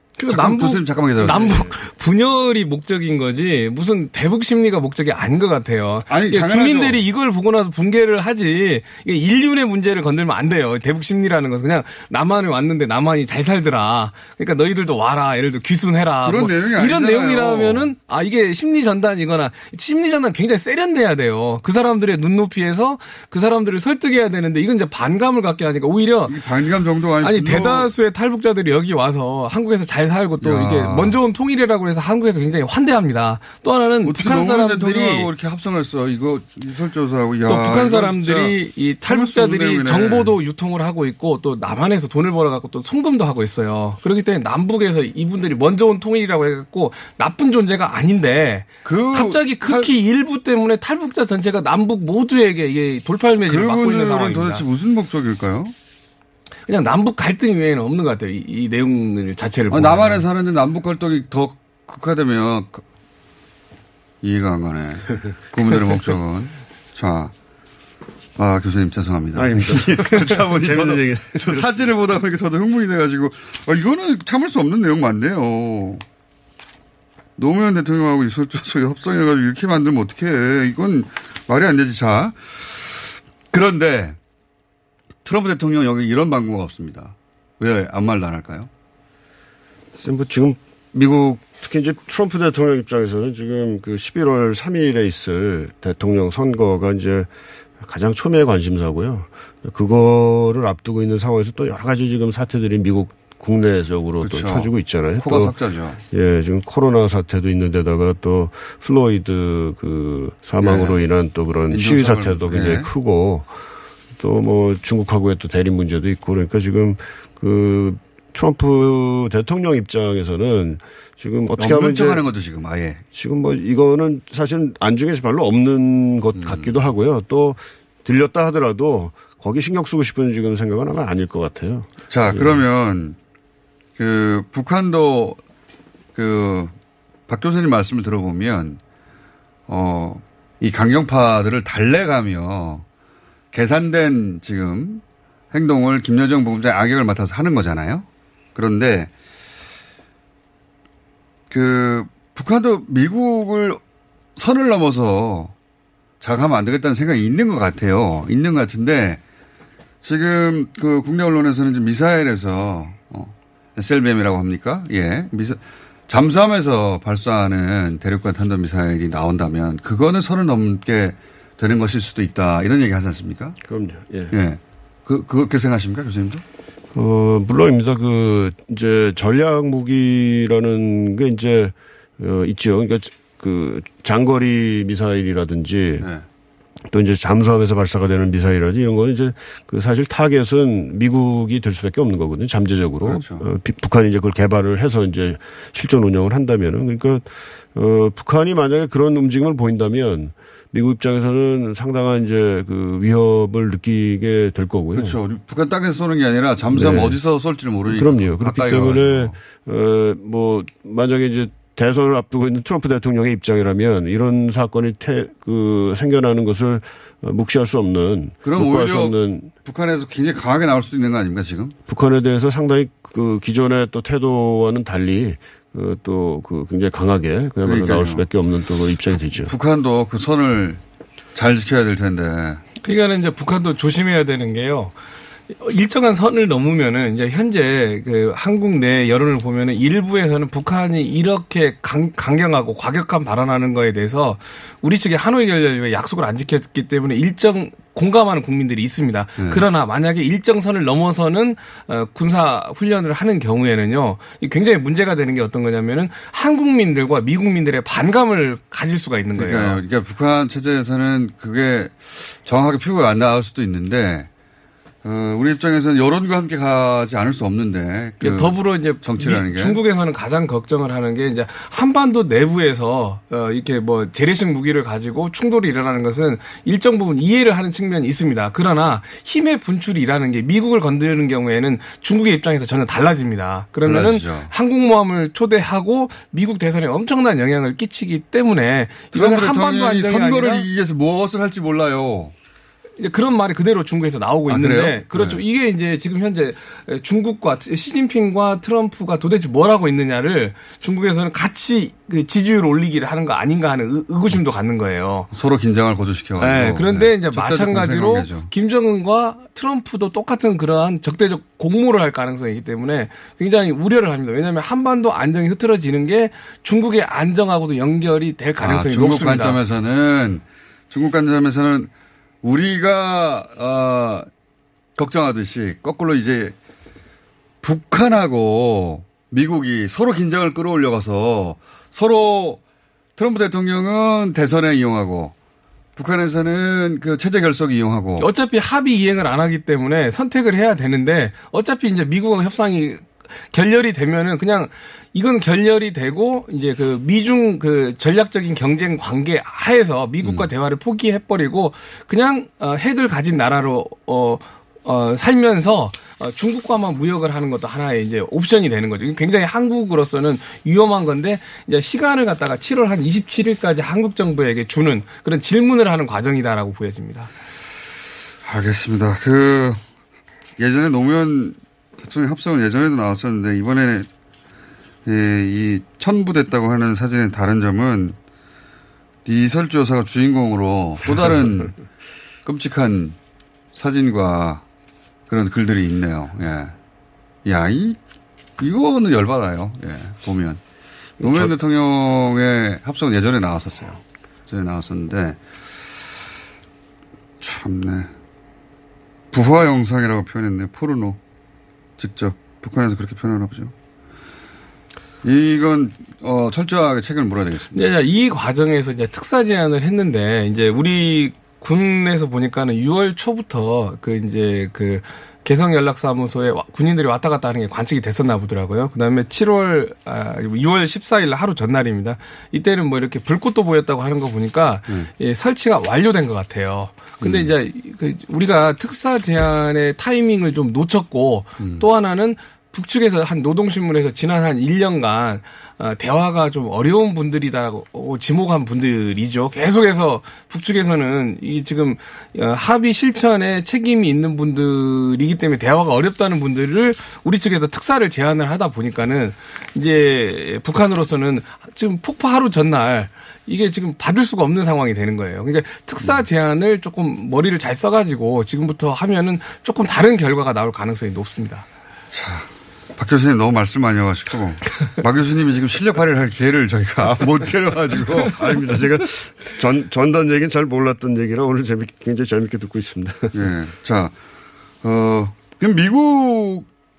그러니까 잠깐, 남북 교수님 잠깐만 기다려. 남북 분열이 목적인 거지 무슨 대북 심리가 목적이 아닌 것 같아요. 아니, 당연하죠. 주민들이 이걸 보고 나서 붕괴를 하지 인륜의 문제를 건들면 안 돼요. 대북 심리라는 것은 그냥 남한에 왔는데 남한이 잘 살더라. 그러니까 너희들도 와라. 예를 들어 귀순해라. 그런 뭐 내용이 이런 아니잖아요. 내용이라면은 아 이게 심리 전단이거나 심리 전단 굉장히 세련돼야 돼요. 그 사람들의 눈높이에서 그 사람들을 설득해야 되는데 이건 이제 반감을 갖게 하니까 오히려 이 반감 정도가 아니고 아니 대다수의 탈북자들이 여기 와서 한국에서 잘잘 살고 또 야. 이게 먼저 온 통일이라고 해서 한국에서 굉장히 환대합니다. 또 하나는 북한 사람들이 이렇게 합성했어. 이거 유설조사하고 야. 또 북한 사람들이 이 탈북자들이. 정보도 유통을 하고 있고 또 남한에서 돈을 벌어 갖고 또 송금도 하고 있어요. 그렇기 때문에 남북에서 이분들이 먼저 온 통일이라고 해갖고 나쁜 존재가 아닌데 그 갑자기 탈- 극히 일부 때문에 탈북자 전체가 남북 모두에게 이게 돌팔매질을 맞고 있는 상황입니다. 도대체 무슨 목적일까요? 그냥 남북 갈등 외에는 없는 것 같아요. 이, 이 내용을 자체를 아, 보면. 남한에 사는데 남북 갈등이 더 극화되면 그- 이해가 안 가네. 그분들의 목적은 자. 아, 교수님 죄송합니다. 아닙니다. 듣다 보니 저도 얘기. 저 사진을 보다 보니까 저도 흥분이 돼가지고 아, 이거는 참을 수 없는 내용 맞네요. 노무현 대통령하고 이설조서 협상해가지고 이렇게 만들면 어떡해. 이건 말이 안 되지. 자. 그런데 트럼프 대통령 여기 이런 방구가 없습니다. 왜 아무 말도 안 할까요? 뭐 지금 미국 특히 이제 트럼프 대통령 입장에서는 지금 그 11월 3일에 있을 대통령 선거가 이제 가장 초미의 관심사고요. 그거를 앞두고 있는 상황에서 또 여러 가지 지금 사태들이 미국 국내적으로 그렇죠. 또 터지고 있잖아요. 코가 또 석자죠. 예, 지금 코로나 사태도 있는데다가 또 플로이드 그 사망으로 예. 인한 또 그런 시위 사태도 굉장히 예. 크고 또 뭐 중국하고의 또 대립 문제도 있고 그러니까 지금 그 트럼프 대통령 입장에서는 지금 어떻게 하면 이제 척하는 것도 지금 아예 지금 뭐 이거는 사실은 안중에서 별로 없는 것 음. 같기도 하고요. 또 들렸다 하더라도 거기 신경 쓰고 싶은 지금 생각은 아마 아닐 것 같아요. 자, 그러면 그 북한도 그 박 교수님 말씀을 들어보면 어, 이 강경파들을 달래가며 계산된 지금 행동을 김여정 부부장이 악역을 맡아서 하는 거잖아요. 그런데 그 북한도 미국을 선을 넘어서 자각하면 안 되겠다는 생각이 있는 것 같아요. 있는 것 같은데 지금 그 국내 언론에서는 이제 미사일에서 어, SLBM이라고 합니까? 예. 미사 잠수함에서 발사하는 대륙간 탄도 미사일이 나온다면 그거는 선을 넘게 되는 것일 수도 있다. 이런 얘기 하지 않습니까? 그럼요. 예. 예. 그 그렇게 생각하십니까, 교수님도? 어, 물론입니다. 그, 이제 전략 무기라는 게 이제, 어, 있죠. 그러니까 그 장거리 미사일이라든지 네. 또 이제 잠수함에서 발사가 되는 미사일이라든지 이런 거는 이제 그 사실 타겟은 미국이 될 수밖에 없는 거거든요. 잠재적으로. 그렇죠. 어, 비- 북한이 이제 그걸 개발을 해서 이제 실전 운영을 한다면은 그러니까 어, 북한이 만약에 그런 움직임을 보인다면 미국 입장에서는 상당한 이제 그 위협을 느끼게 될 거고요. 그렇죠. 북한 땅에서 쏘는 게 아니라 잠수함 네. 어디서 쏠지를 모르니까. 그럼요. 그렇기 때문에. 어, 뭐 만약에 이제 대선을 앞두고 있는 트럼프 대통령의 입장이라면 이런 사건이 태, 그 생겨나는 것을 어, 묵시할 수 없는 그럼 묵과할 수 오히려 없는 북한에서 굉장히 강하게 나올 수도 있는 거 아닙니까 지금? 북한에 대해서 상당히 그 기존의 또 태도와는 달리 또그 굉장히 강하게 그야말로. 나올 수밖에 없는 또 그 입장이 되죠. 북한도 그 선을 잘 지켜야 될 텐데. 그러니까는 이제 북한도 조심해야 되는 게요. 일정한 선을 넘으면은 이제 현재 그 한국 내 여론을 보면은 일부에서는 북한이 이렇게 강, 강경하고 과격한 발언하는 거에 대해서 우리 측의 하노이 결렬에 약속을 안 지켰기 때문에 일정 공감하는 국민들이 있습니다. 네. 그러나 만약에 일정 선을 넘어서는 어, 군사 훈련을 하는 경우에는요, 이 굉장히 문제가 되는 게 어떤 거냐면은 한국민들과 미국민들의 반감을 가질 수가 있는 거예요. 그러니까, 그러니까 북한 체제에서는 그게 정확하게 표가 안 나올 수도 있는데 어, 우리 입장에서는 여론과 함께 가지 않을 수 없는데 그 예, 더불어 이제 정치라는 미- 게. 중국에서는 가장 걱정을 하는 게 이제 한반도 내부에서 어 이렇게 뭐 재래식 무기를 가지고 충돌이 일어나는 것은 일정 부분 이해를 하는 측면이 있습니다. 그러나 힘의 분출이라는 게 미국을 건드리는 경우에는 중국의 입장에서 전혀 달라집니다. 그러면은 달라지죠. 항공모함을 초대하고 미국 대선에 엄청난 영향을 끼치기 때문에 이것은 한반도 안정이 선거를 이기기 위해서 무엇을 할지 몰라요. 이제 그런 말이 그대로 중국에서 나오고 아, 있는데 그래요? 그렇죠. 네. 이게 이제 지금 현재 중국과 시진핑과 트럼프가 도대체 뭘 하고 있느냐를 중국에서는 같이 그 지지율을 올리기를 하는 거 아닌가 하는 의- 의구심도 갖는 거예요. 서로 긴장을 고조시켜가지고. 네, 그런데 네. 이제 마찬가지로. 김정은과 트럼프도 똑같은 그러한 적대적 공모를 할 가능성이 있기 때문에 굉장히 우려를 합니다. 왜냐하면 한반도 안정이 흐트러지는 게 중국의 안정하고도 연결이 될 가능성이 아, 중국 높습니다. 관점에서는 중국 관점에서는 우리가 어, 걱정하듯이 거꾸로 이제 북한하고 미국이 서로 긴장을 끌어올려 가서 서로 트럼프 대통령은 대선에 이용하고 북한에서는 그 체제 결석 이용하고 어차피 합의 이행을 안 하기 때문에 선택을 해야 되는데 어차피 이제 미국하고 협상이 결렬이 되면은 그냥 이건 결렬이 되고 이제 그 미중 그 전략적인 경쟁 관계 하에서 미국과 음. 대화를 포기해 버리고 그냥 어, 핵을 가진 나라로 어, 어 살면서 어, 중국과만 무역을 하는 것도 하나의 이제 옵션이 되는 거죠. 굉장히 한국으로서는 위험한 건데 이제 시간을 갖다가 7월 한 27일까지 한국 정부에게 주는 그런 질문을 하는 과정이다라고 보여집니다. 알겠습니다. 그 예전에 노무현 대통령 합성은 예전에도 나왔었는데 이번에 예, 이 천부됐다고 하는 사진의 다른 점은 이설주 여사가 주인공으로 또 다른 끔찍한 사진과 그런 글들이 있네요. 예. 야, 이, 이거는 열받아요. 예, 보면. 노무현 대통령의 합성은 예전에 나왔었어요. 예전에 나왔었는데, 참네. 부화 영상이라고 표현했네요. 포르노. 직접. 북한에서 그렇게 표현하나 보죠. 이건, 어, 철저하게 책임을 물어야 되겠습니다. 네, 이 과정에서 이제 특사 제안을 했는데 이제 우리 군에서 보니까는 6월 초부터 그 이제 그 개성 연락사무소에 와- 군인들이 왔다 갔다 하는 게 관측이 됐었나 보더라고요. 그 다음에 7월 아 6월 14일 하루 전날입니다. 이때는 뭐 이렇게 불꽃도 보였다고 하는 거 보니까 예, 설치가 완료된 것 같아요. 근데 이제 그 우리가 특사 제안의 타이밍을 좀 놓쳤고 또 하나는 북측에서 한 노동신문에서 지난 한 1년간 어, 대화가 좀 어려운 분들이다고 지목한 분들이죠. 계속해서 북측에서는 이 지금 어, 합의 실천에 책임이 있는 분들이기 때문에 대화가 어렵다는 분들을 우리 측에서 특사를 제안을 하다 보니까는 이제 북한으로서는 지금 폭파 하루 전날 이게 지금 받을 수가 없는 상황이 되는 거예요. 그러니까 특사 제안을 조금 머리를 잘 써가지고 지금부터 하면은 조금 다른 결과가 나올 가능성이 높습니다. 박 교수님 너무 말씀 많이 하시고 박 교수님이 지금 실력 발휘를 할 기회를 저희가 못 데려가지고 아닙니다. 제가 전, 전단 얘기는 잘 몰랐던 얘기라 오늘 재밌, 굉장히 재밌게 듣고 있습니다. 예. 자, 어, 그럼 미국